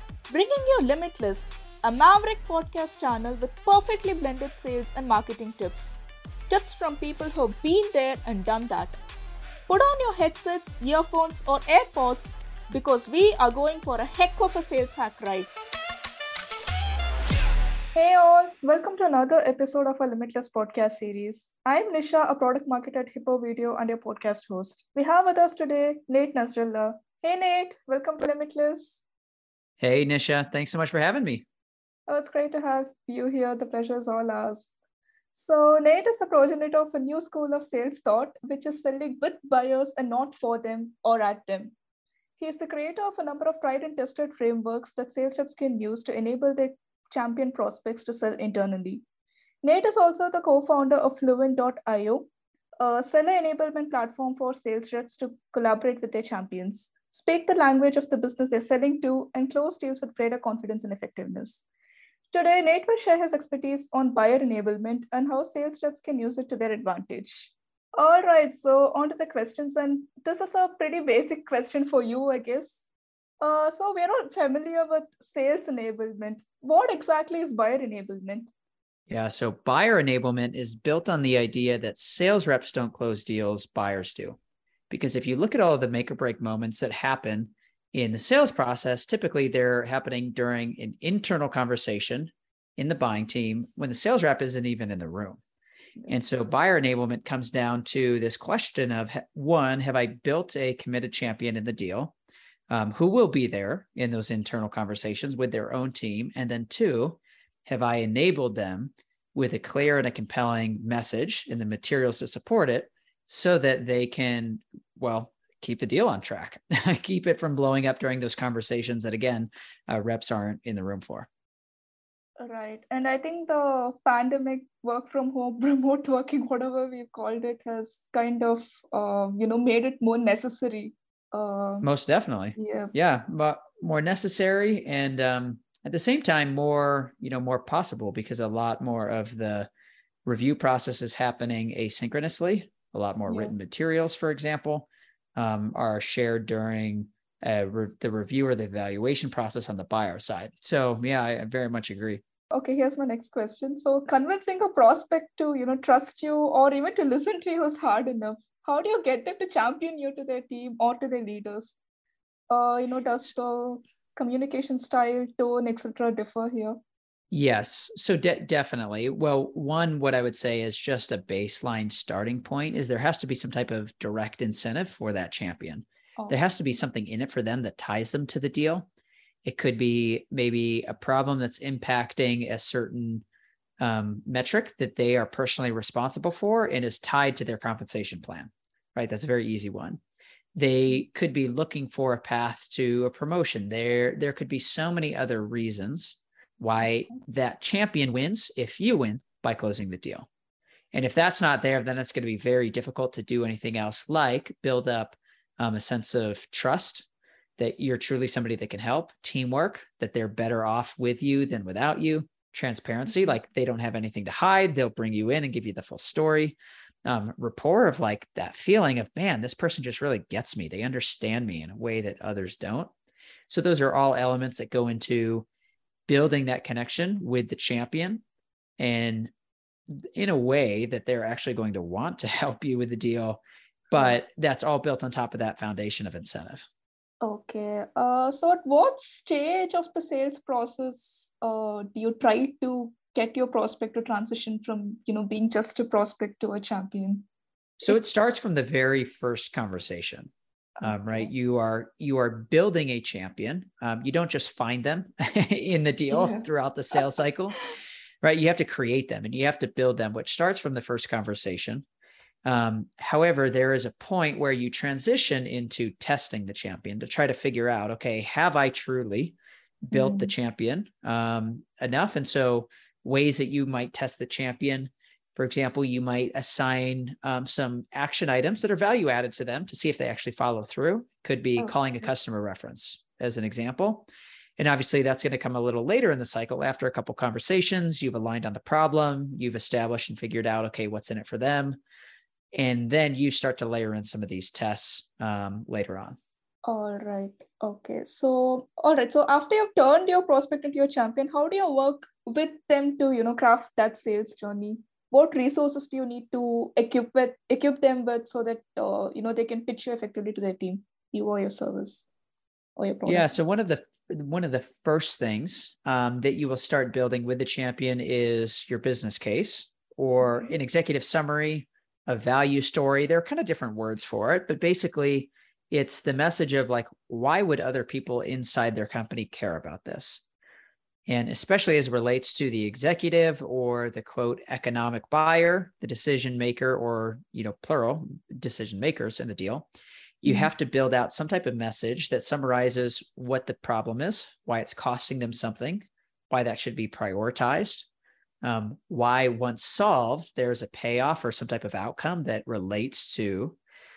bringing you Limitless, a Maverick podcast channel with perfectly blended sales and marketing tips. Tips from people who've been there and done that. Put on your headsets, earphones, or AirPods because we are going for a heck of a sales hack ride. Hey all, welcome to another episode of our Limitless podcast series. I'm Nisha, a product marketer at Hippo Video and your podcast host. We have with us today Nate Nasrallah. Hey Nate, welcome to Limitless. Hey Nisha, thanks so much for having me. Oh, it's great to have you here. The pleasure is all ours. So, Nate is the progenitor of a new school of sales thought, which is selling with buyers and not for them or at them. He is the creator of a number of tried and tested frameworks that sales reps can use to enable their champion prospects to sell internally. Nate is also the co-founder of Fluint.io, a seller enablement platform for sales reps to collaborate with their champions, speak the language of the business they're selling to, and close deals with greater confidence and effectiveness. Today, Nate will share his expertise on buyer enablement and how sales reps can use it to their advantage. All right, so on to the questions. And this is a pretty basic question for you, I guess. Uh, so we're not familiar with sales enablement. What exactly is buyer enablement? Yeah, so buyer enablement is built on the idea that sales reps don't close deals, buyers do. Because if you look at all of the make or break moments that happen in the sales process, typically they're happening during an internal conversation in the buying team when the sales rep isn't even in the room. And so buyer enablement comes down to this question of one, have I built a committed champion in the deal? Um, who will be there in those internal conversations with their own team. And then, two, have I enabled them with a clear and a compelling message and the materials to support it so that they can, well, keep the deal on track, keep it from blowing up during those conversations that, again, uh, reps aren't in the room for. Right. And I think the pandemic work from home, remote working, whatever we've called it, has kind of, uh, you know, made it more necessary uh, Most definitely. Yeah. Yeah, but more necessary and um, at the same time more, you know, more possible because a lot more of the review process is happening asynchronously. A lot more yeah. written materials, for example, um, are shared during uh, re- the review or the evaluation process on the buyer side. So yeah, I, I very much agree. Okay, here's my next question. So convincing a prospect to, you know, trust you or even to listen to you is hard enough how do you get them to champion you to their team or to their leaders? Uh you know does the communication style tone etc differ here? Yes. So de- definitely. Well one what i would say is just a baseline starting point is there has to be some type of direct incentive for that champion. Oh. there has to be something in it for them that ties them to the deal. It could be maybe a problem that's impacting a certain um, metric that they are personally responsible for and is tied to their compensation plan, right? That's a very easy one. They could be looking for a path to a promotion. There, there could be so many other reasons why that champion wins if you win by closing the deal. And if that's not there, then it's going to be very difficult to do anything else like build up um, a sense of trust that you're truly somebody that can help, teamwork, that they're better off with you than without you, transparency mm-hmm. like they don't have anything to hide they'll bring you in and give you the full story. Um, rapport of like that feeling of man this person just really gets me. They understand me in a way that others don't. So those are all elements that go into building that connection with the champion and in a way that they're actually going to want to help you with the deal but that's all built on top of that foundation of incentive okay uh, so at what stage of the sales process uh, do you try to get your prospect to transition from you know being just a prospect to a champion? So it starts from the very first conversation um, right? You are you are building a champion. Um, you don't just find them in the deal yeah. throughout the sales cycle right? You have to create them and you have to build them which starts from the first conversation um, however there is a point where you transition into testing the champion to try to figure out okay have i truly built mm. the champion um, enough. And so, ways that you might test the champion, for example, you might assign um, some action items that are value added to them to see if they actually follow through. Could be oh, calling a customer reference as an example. And obviously, that's going to come a little later in the cycle after a couple conversations. You've aligned on the problem, you've established and figured out, okay, what's in it for them. And then you start to layer in some of these tests um, later on. All right. Okay. So all right. So after you've turned your prospect into your champion how do you work with them to you know craft that sales journey? What resources do you need to equip with equip them with so that uh, you know they can pitch you effectively to their team you or your service or your product? Yeah so one of the one of the first things um, that you will start building with the champion is your business case or an executive summary a value story. There are kind of different words for it, but basically, it's the message of like, why would other people inside their company care about this? And especially as relates to the executive or the quote economic buyer, the decision maker, or you know, plural decision makers in the deal, you mm-hmm. have to build out some type of message that summarizes what the problem is, why it's costing them something, why that should be prioritized, um, why once solved, there's a payoff or some type of outcome that relates to